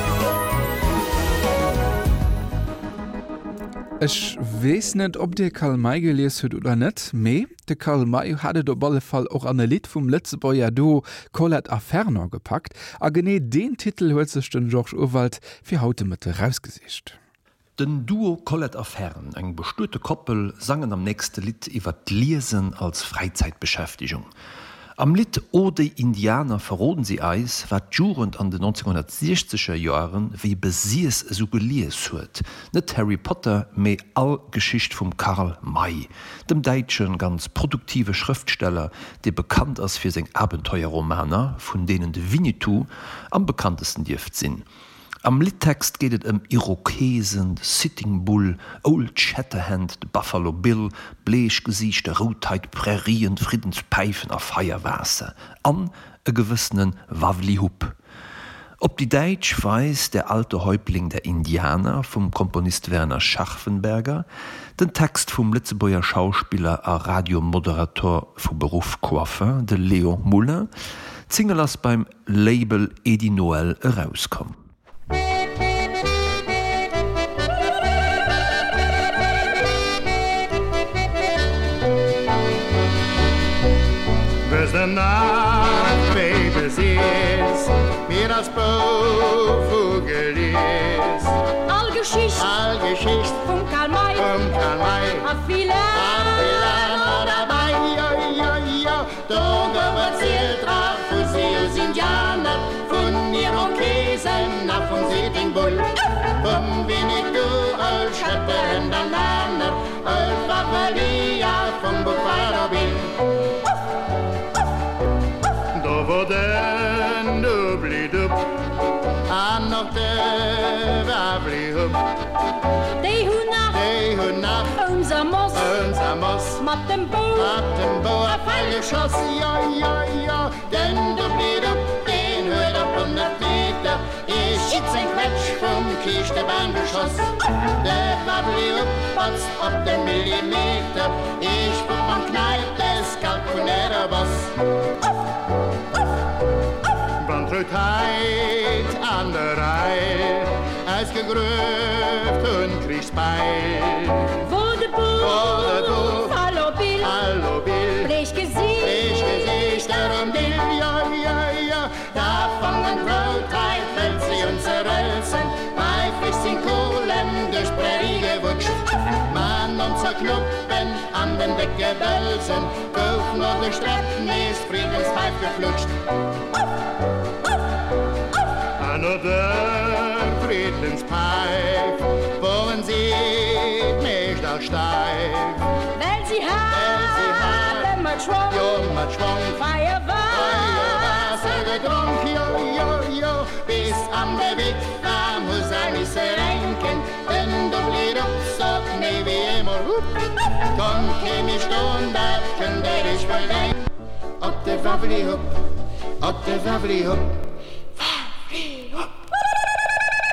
Ech wees net ob Dir Karl May gelees huet oder net méi de Karl May hatte der balle Fall och an Lied vum letze Boyer do Colette Aferner gepackt a gené den Titel huezechten George Urwald fir Hautemëtte rausgesicht. Den Duo Collet Affären eng bestörte Koppel sangen am nächste Lied iwwer Lisen als Freizeitbeschäftigung. Am Lied Ode Indianer verroden sie Eis war jurend an den 1960er Jahren wie besies suggeliers huet, net Harry Potter méi all Geschicht vum Karl May, dem Deitschen ganz produktive Schriftsteller, de bekannt ass fir seg Abenteuerromaner, vun denen de Winnetou am bekanntesten Dift sinn. Am Littext gehtt em um Irokesen, Sitting Bull, Old Shatterhand, de Buffalo Bill, Bleechgesichte, Rotheit, Prärien, Friedenspeifen a Feierwase, an e gewissenen Wavlihup. Ob die Deitsch weiß der alte Häuptling der Indianer vom Komponist Werner Scharfenberger, den Text vom Litzeburger Schauspieler a Radiomoderator vom Beruf Coiffeur de Leo Muller, Zingelers beim Label Edi Noel herauskommt. There's the night, baby, is mir das Vogel ist. Allgeschicht All Geschichte vom Karl May vom Kanal. a viele Vom Winnetou, Old Shatterhand, Alaner, Old Bavaria, vom Buffalo Bill. Da wo den dubli dub An noch de wabli hub De hun nach Dei hun nach unser Mos uns am Moss mat dem Bo Ab dem Boer fallgeschoss Ja, ja, ja Den dubli dub Den hört ab 100 Meter Ich schitz ein Quetsch vom Kisch der Bahngeschoss Der wabli hub Patz ab den Millimeter Ich guck am Knall des Kalkunärer Boss Bandrutheit an der Reihe als gegrüft und Kriegsbeil. Wo de Äh. Wo de Bo Bo- Hallo Bill Hallo Bill, Blech gesinn ich gesicht darum Bill, ja, ja, ja, da fangen Rotheit, wenn sie uns zerrölzen, bei Fischchen Kohlen durch Prärie gewutscht. Mann und zerknuppen an den Weggebölzen, Kauf nur durch Strecken ist Friedenspfeif geflutscht. Another Friedenspfeif, worin sieht mich da steif. Well sie Well, sie ha mat Tro Jo, mat Schwung, Feierwasser Wassergetrunk, jo, jo, jo, bis an der Witwer muss er nicht renken, denn du blieb so nie wie immer. Hup. Komm, chemisch und da könnt ihr dich wohl denken. Ob der Wabli hopp, ob der Wabli hopp.